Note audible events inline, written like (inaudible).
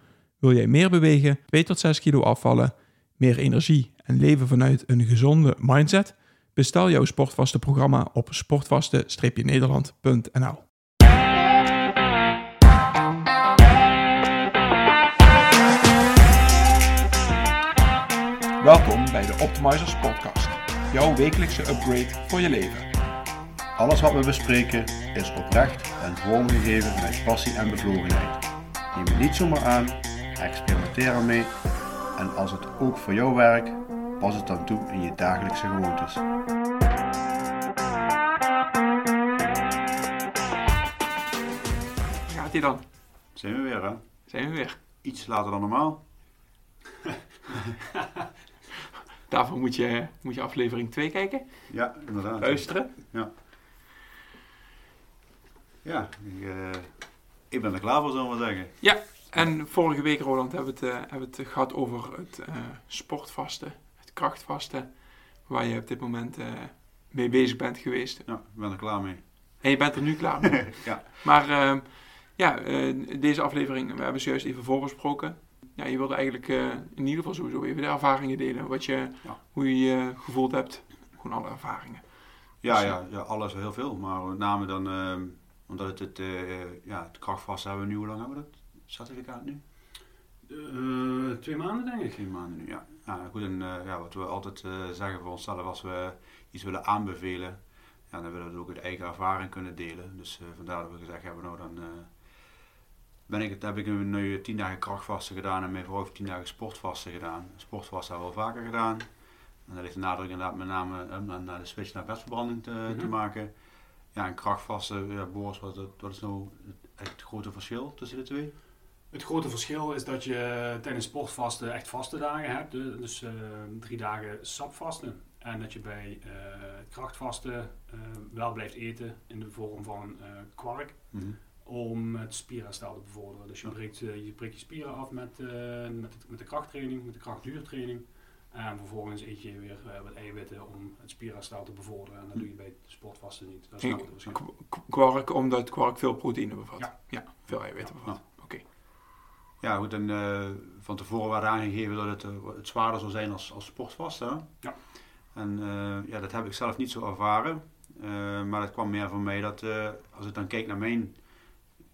Wil jij meer bewegen, 2 tot 6 kilo afvallen, meer energie en leven vanuit een gezonde mindset? Bestel jouw sportvaste programma op sportvaste-nederland.nl. Welkom bij de Optimizers Podcast, jouw wekelijkse upgrade voor je leven. Alles wat we bespreken is oprecht en vormgegeven met passie en bevlogenheid. Neem het niet zomaar aan, experimenteer ermee en als het ook voor jou werkt, pas het dan toe in je dagelijkse gewoontes. Gaat ie dan? Zijn we weer hè? Zijn we weer. Iets later dan normaal. (laughs) Daarvoor moet je, moet je aflevering 2 kijken, Ja, inderdaad. luisteren. Ja. Ja, ik, eh, ik ben er klaar voor, zullen we maar zeggen. Ja, en vorige week, Roland, hebben we het, eh, hebben we het gehad over het eh, sportvasten, het krachtvasten, waar je op dit moment mee bezig bent geweest. Ja, ik ben er klaar mee. En je bent er nu klaar (laughs) mee. ja. Maar eh, ja, deze aflevering, we hebben ze juist even voorbesproken. Ja, je wilde eigenlijk eh, in ieder geval sowieso even de ervaringen delen. Wat je, Ja. Hoe je je gevoeld hebt. Gewoon alle ervaringen. Ja, Dus, ja, ja, alles heel veel. Maar met name dan, ehm, omdat het, het, eh, ja, het krachtvast hebben we nu, hoe lang hebben we dat certificaat nu? Eh, twee maanden denk ik. Geen maanden nu, ja. ja goed, en eh, ja, wat we altijd eh, zeggen voor onszelf, als we iets willen aanbevelen, ja, dan willen we het ook uit eigen ervaring kunnen delen. Dus eh, vandaar dat we gezegd hebben, nou dan eh, ben ik heb ik nu tien dagen krachtvasten gedaan en mijn vrouw heeft tien dagen sportvasten gedaan. Sportvasten hebben we al vaker gedaan. En dat heeft de nadruk inderdaad met name eh, naar- naar de switch naar vetverbranding te, te Mhm. maken. Ja, en krachtvasten, ja, Boris, wat, wat is nou het, het grote verschil tussen de twee? Het grote verschil is dat je tijdens sportvasten echt vaste dagen hebt. Dus eh, drie dagen sapvasten. En dat je bij eh, krachtvasten wel blijft eten in de vorm van kwark. Mhm. Om het spierherstel te bevorderen. Dus je breekt, eh, je, breekt je spieren af met, eh, met, het- met de krachttraining, met de krachtduurtraining. En vervolgens eet je weer eh, wat eiwitten om het spierherstel te bevorderen. En dat doe je bij sportvasten niet. Dat is nou het verschil. K- k- Kwark, omdat kwark veel proteïne bevat. Ja. veel eiwitten Ja. bevat. Oké. Ja, goed, en eh, van tevoren werd aangegeven dat het, het zwaarder zou zijn als, als sportvasten. Ja. En eh, ja, dat heb ik zelf niet zo ervaren. Eh, maar het kwam meer van mij dat, eh, als ik dan kijk naar mijn